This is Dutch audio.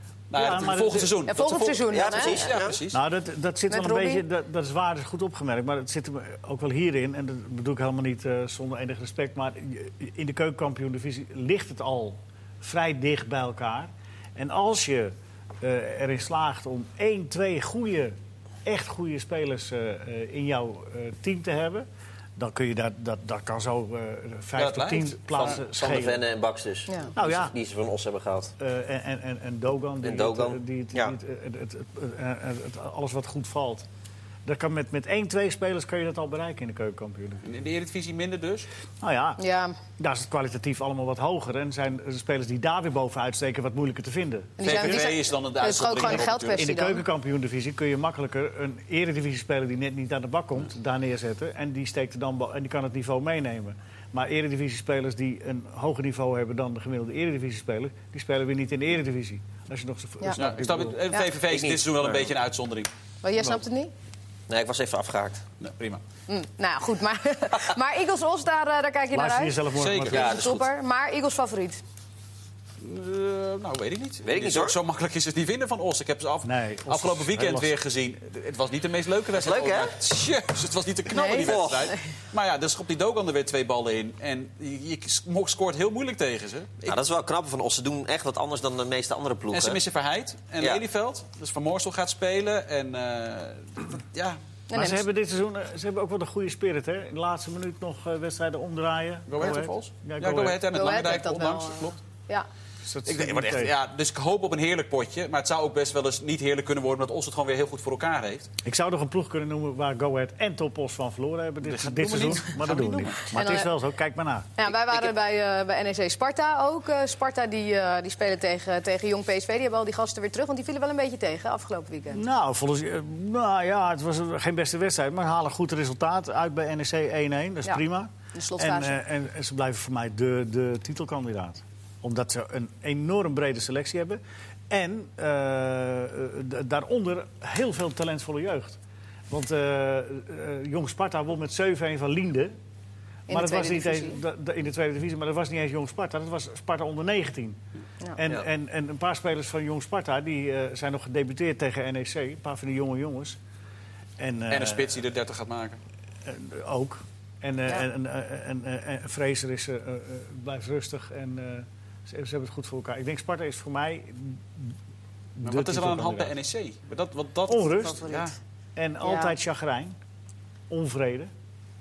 Nou ja, Ja, dat- maar volgend dat- seizoen. Ja, Dat volgend ze vol- seizoen Ja, dan, hè? precies. Ja, Ja. precies. Nou, dat, dat zit Met wel een Robbie? beetje, dat, dat is waar, dat is goed opgemerkt. Maar dat zit hem ook wel hierin, en dat bedoel ik helemaal niet eh, zonder enig respect. Maar je- in de keukenkampioen-divisie ligt het al vrij dicht bij elkaar. En als je eh, erin slaagt om één, twee goede, echt goede spelers eh, eh, in jouw eh, team te hebben... dan kun je dat, dat, dat kan zo eh, vijf Ja, dat tot tien lijkt. plaatsen Van de schelen. Venne en Baks dus. Ja. Nou ja. Die ze van Os hebben gehad. Eh, en, en, en, en Dogan. Die En Dogan, het- eh, die het- ja. die het- het- het- het- eh, eh, het- alles wat goed valt. Dat kan met, met één, twee spelers kan je dat al bereiken in de keukenkampioen. In de Eredivisie minder dus. Nou ja, ja, en daar is het kwalitatief allemaal wat hoger. En zijn de spelers die daar weer bovenuit steken wat moeilijker te vinden. die zijn- die VVV zijn- is dan een dat is gewoon uitzondering gewoon een daarop In geldkwestie de dan. keukenkampioen-divisie kun je makkelijker een eredivisie-speler die net niet aan de bak komt, daar neerzetten. En die, steekt er dan bo- en die kan het niveau meenemen. Maar eredivisie-spelers die een hoger niveau hebben dan de gemiddelde eredivisie-speler, die spelen weer niet in de eredivisie. Als je nog zo Ja. Ja, ik snap het. Eh, Ja. VVV is Ik dit niet. seizoen wel een Maar- beetje een uitzondering. Want jij snapt het niet? Nee, ik was even afgehaakt. Nou, prima. Hm, nou ja, goed, maar, maar Eagles Os, daar, eh, daar kijk je naar Luister uit. jezelf morgen Zeker. maar Ja, dat is goed. Topper, maar Eagles favoriet. Eh, nou, weet ik niet. Weet ik niet, zo, hoor. zo makkelijk is het niet vinden van Os. Ik heb ze af, Nee, Os is afgelopen heel weekend lastig. weer gezien. D- Het was niet de meest leuke wedstrijd. leuk, hè? ooit, maar Tjus, het was niet te knallen, Nee. die wedstrijd. Maar ja, dan schopt die Dogan er weer twee ballen in. En je, je sco- scoort heel moeilijk tegen ze. Ik- Nou, dat is wel knap van Os. Ze doen echt wat anders dan de meeste andere ploegen. en ze missen Verheid en Ja. Lelyveld. Dus Van Moorsel gaat spelen. En eh, dat- ja, Nee, maar nee, ze hebben dit seizoen eh, ze hebben ook wel een goede spirit, hè? In de laatste minuut nog eh, wedstrijden omdraaien. Go Ahead of Os? Ja, Ja, Go Ahead hè, met Go Ahead heeft Langendijk dat wel, ondanks. eh, Klopt. Ja. Dus dat Ik zit denk, maar niet echt, tegen. ja, dus ik hoop op een heerlijk potje. Maar het zou ook best wel eens niet heerlijk kunnen worden... omdat Os het gewoon weer heel goed voor elkaar heeft. Ik zou nog een ploeg kunnen noemen waar Go Ahead en Topos van verloren hebben dit, dit doen we seizoen. niet. Maar dat Gaan we doen we niet niet. Maar En eh, het dan- is wel zo, kijk maar na. Ja, Nou, wij Ik- waren ik heb- bij, eh bij NEC Sparta ook. Eh, Sparta die, eh, die spelen tegen, tegen Jong PSV. Die hebben al die gasten weer terug, want die vielen wel een beetje tegen afgelopen weekend. Nou, volgens, eh, nou ja, het was een- geen beste wedstrijd, maar halen goed resultaat uit bij E NEC 1-1. Dat is Ja, prima. de en, slotfase. eh, en, en ze blijven voor mij de, de titelkandidaat. Omdat ze een enorm brede selectie hebben. En eh, eh, d- daaronder heel veel talentvolle jeugd. Want eh, eh, Jong Sparta won met 7-1 van Liende. de maar dat was tweede niet divisie. eens, da- da- in de tweede divisie, maar dat was niet eens Jong Sparta. Dat was Sparta onder 19. Ja. En, Ja. en, en een paar spelers van Jong Sparta die eh, zijn nog gedebuteerd tegen NEC. Een paar van die jonge jongens. En, eh, en een spits die er 30 gaat maken. eh, ook. En, eh Ja. en, en, eh, en, eh, en Fraser is, eh, eh, eh, blijft rustig en eh, ze, ze hebben het goed voor elkaar. Ik denk Sparta is voor mij. Maar de wat is er dan aan de hand bij E titelkandidaat. NEC? Maar dat, want dat, Onrust. dat- ja. Favoriet. En altijd chagrijn, onvrede.